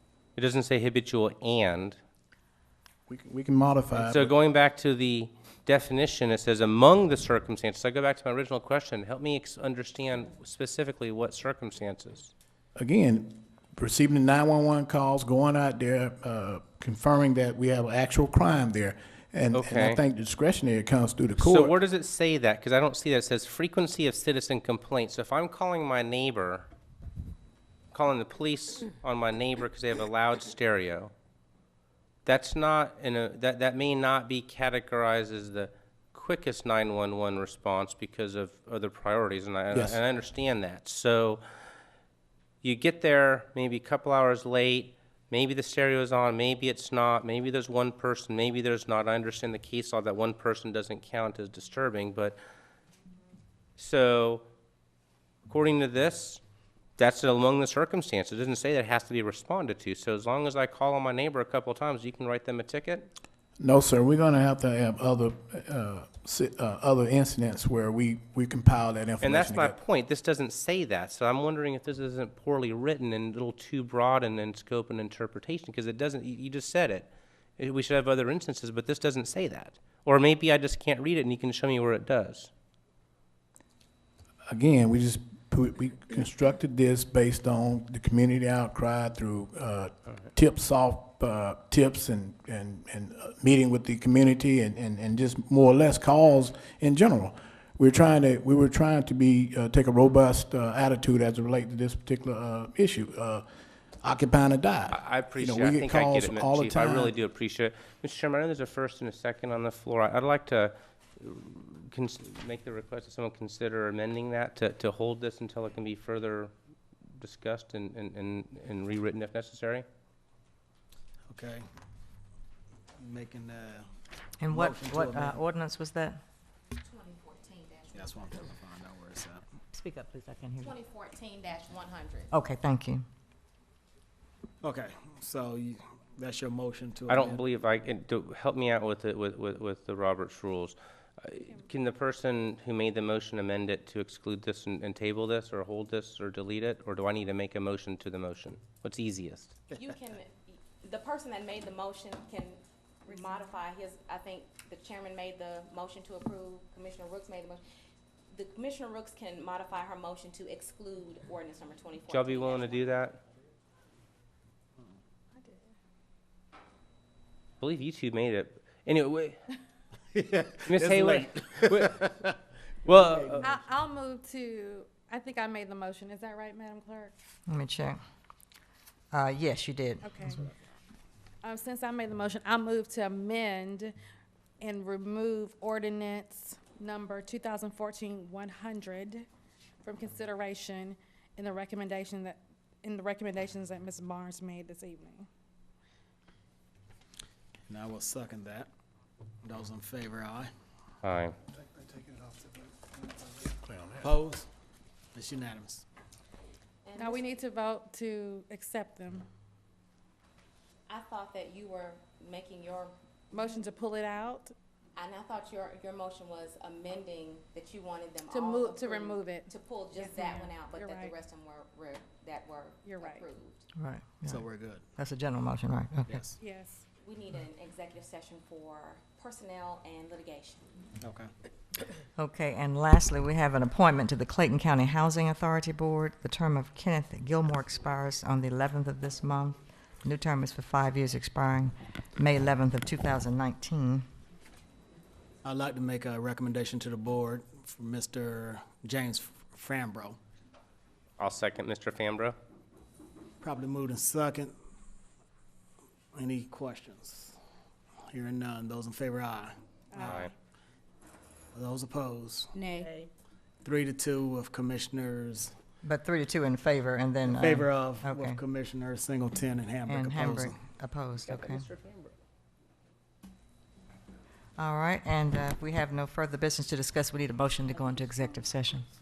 It doesn't say habitual and. We can, we can modify. So it. going back to the definition, it says among the circumstances. I go back to my original question. Help me ex- understand specifically what circumstances. Again, receiving the nine-one-one calls, going out there, uh, conferring that we have an actual crime there. And, and I Okay. think discretionary comes through the So court. where does it say that? Because I don't see that. It says frequency of citizen complaints. So if I'm calling my neighbor, calling the police on my neighbor because they have a loud stereo, that's not, in a, that, that may not be categorized as the quickest 911 response because of other priorities, and I, and I- Yes. and I understand that. So you get there maybe a couple hours late, maybe the stereo's on, maybe it's not, maybe there's one person, maybe there's not. I understand the case law that one person doesn't count as disturbing, but, so, according to this, that's among the circumstances. It doesn't say that it has to be responded to. So as long as I call on my neighbor a couple times, you can write them a ticket? No, sir, we're gonna have to have other, uh, si- uh, other incidents where we, we compile that information. And that's my together. point. This doesn't say that. So I'm wondering if this isn't poorly written and a little too broad in, in scope and interpretation, because it doesn't, you, you just said it. Eh, We should have other instances, but this doesn't say that. Or maybe I just can't read it and you can show me where it does. again, we just, put- we constructed this based on the community outcry through uh, tips off, uh, tips and, and, and uh, meeting with the community and, and and just more or less calls in general. We're trying to, we were trying to be, uh, take a robust uh, attitude as it relates to this particular uh, issue. Uh, Occupying or die. I appreciate You know, it. we get I think I calls get it, all Mr. the Chief. I really time. do appreciate it. Mr. Chairman, I know there's a first and a second on the floor. I- I'd like to uh, cons- make the request that someone consider amending that to, to hold this until it can be further discussed and, and- and, and rewritten if necessary. Okay. Making, uh, And what, Motion to what uh, amend. ordinance was that? that's what I'm trying to find out where it's at. Speak up, please, I can hear you. 2014-100. Okay, thank you. Okay, so you, that's your motion to. I don't amend. believe I can, do, help me out with it, with, with, with the Roberts rules. Uh, Can the person who made the motion amend it to exclude this and, and table this, or hold this, or delete it? Or do I need to make a motion to the motion? What's easiest? You can, the person that made the motion can modify his, I think the chairman made the motion to approve, Commissioner Rooks made the motion. The Commissioner Rooks can modify her motion to exclude ordinance number 2014. Would y'all be willing to do that? I believe you two made it. Anyway, Miss Haley. wh- Well, uh, I- I'll move to, I think I made the motion. Is that right, Madam Clerk? Let me check. Uh, yes, you did. Okay. Um, Since I made the motion, I'll move to amend and remove ordinance number 2014-100 from consideration in the recommendation that, in the recommendations that Ms. Barnes made this evening. And I will second that. Those in favor, aye. uh, aye. Opposed? It's unanimous. And Now, we Ms. need to vote to accept them. I thought that you were making your, Motion to pull it out, and I thought your, your motion was amending that you wanted them all. to move, to approved- remove it. To pull Yes, just that ma'am. one out, but You're that the right. rest of them were, were, that were You're right. approved. Right, yeah. So we're good. that's a general motion, right, okay. Yes. Yes. We need an executive session for personnel and litigation. Okay. Okay, and lastly, we have an appointment to the Clayton County Housing Authority Board. The term of Kenneth Gilmore expires on the eleventh of this month. New term is for five years expiring May eleventh of two thousand nineteen. I'd like to make a recommendation to the board for Mr. James Frambro. I'll second Mr. Fambro. Probably moved in second. Any questions? Hearing none. Those in favor, aye. Aye. Those opposed? Nay. Three to two of Commissioners, But three to two in favor, and then. uh, favor of, okay. with Commissioner Singleton and Hamburg And Hamburg opposing. opposed, okay. All right, and uh, if we have no further business to discuss, we need a motion to go into executive session.